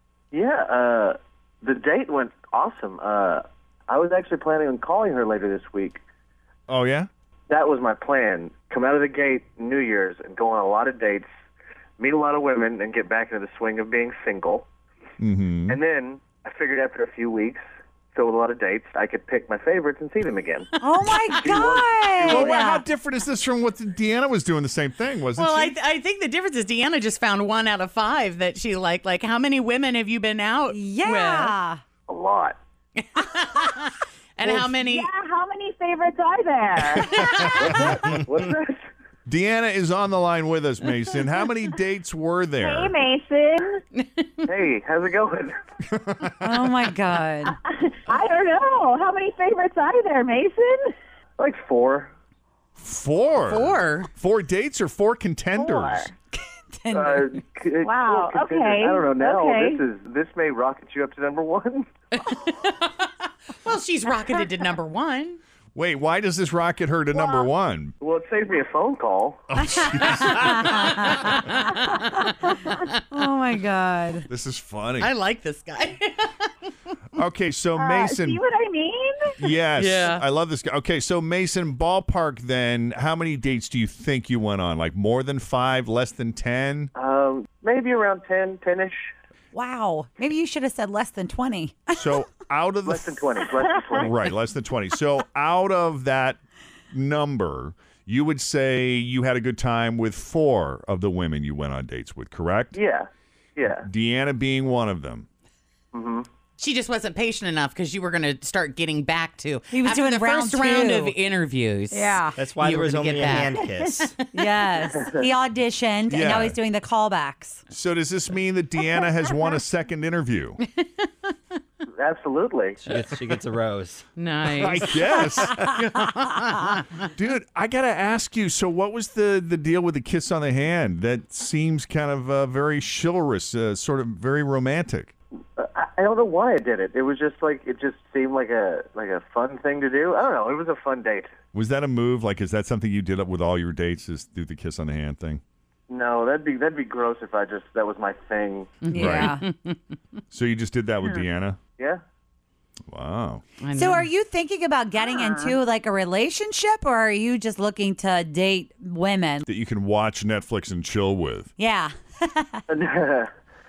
Yeah, uh, the date went awesome. Uh, I was actually planning on calling her later this week. Oh, yeah? That was my plan. Come out of the gate New Year's and go on a lot of dates, meet a lot of women, and get back into the swing of being single. Mm-hmm. And then I figured after a few weeks, filled a lot of dates, I could pick my favorites and see them again. Oh my god! Well, well, how different is this from what Deanna was doing? The same thing, wasn't Well, she? I, th- I think the difference is Deanna just found one out of five that she liked. Like, how many women have you been out with? yeah. a lot. And how many? Yeah, how many favorites are there? What's this? Deanna is on the line with us, Mason. How many dates were hey, there? Mason. Hey, how's it going? Oh my god. I don't know. How many favorites are there, Mason? Like four. Four. Four. Four dates or four contenders? Uh, c- uh, Wow, four contenders. okay, I don't know. Now okay. this is this may rocket you up to number one. Well, she's rocketed to number one. Wait, why does this rocket her to number one? Well, it saved me a phone call. Oh my god. Oh This is funny. I like this guy. Okay, so Uh, Mason. see what I mean? Yes. Yeah. I love this guy. Okay, so Mason, ballpark then, how many dates do you think you went on? Like more than five, less than 10? Um, maybe around 10, 10 ish. Wow. Maybe you should have said less than 20. So out of the. Uh, Less than 20. Less than 20. Right, less than 20. So out of that number, you would say you had a good time with four of the women you went on dates with, correct? Yeah. Yeah. Deanna being one of them. Mm-hmm. She just wasn't patient enough because you were going to start getting back to. He was after doing the round first round two. of interviews. Yeah. That's why you there were was gonna only get a back. hand kiss. yes. He auditioned and now Yeah. he's doing the callbacks. So does this mean that Deanna has won a second interview? Absolutely. She gets, she gets a rose. I guess. Dude, I got to ask you. So, what was the, the deal with the kiss on the hand? That seems kind of uh, very chivalrous, uh, sort of very romantic. I, I don't know why I did it. It was just like it just seemed like a like a fun thing to do. I don't know. It was a fun date. Was that a move? Like, is that something you did up with all your dates? Is do the kiss on the hand thing? No, that'd be that'd be gross if I just that was my thing. Hmm. Right. so you just did that with Deanna? Yeah. Wow. So are you thinking about getting into like a relationship or are you just looking to date women? that you can watch Netflix and chill with? Yeah. no,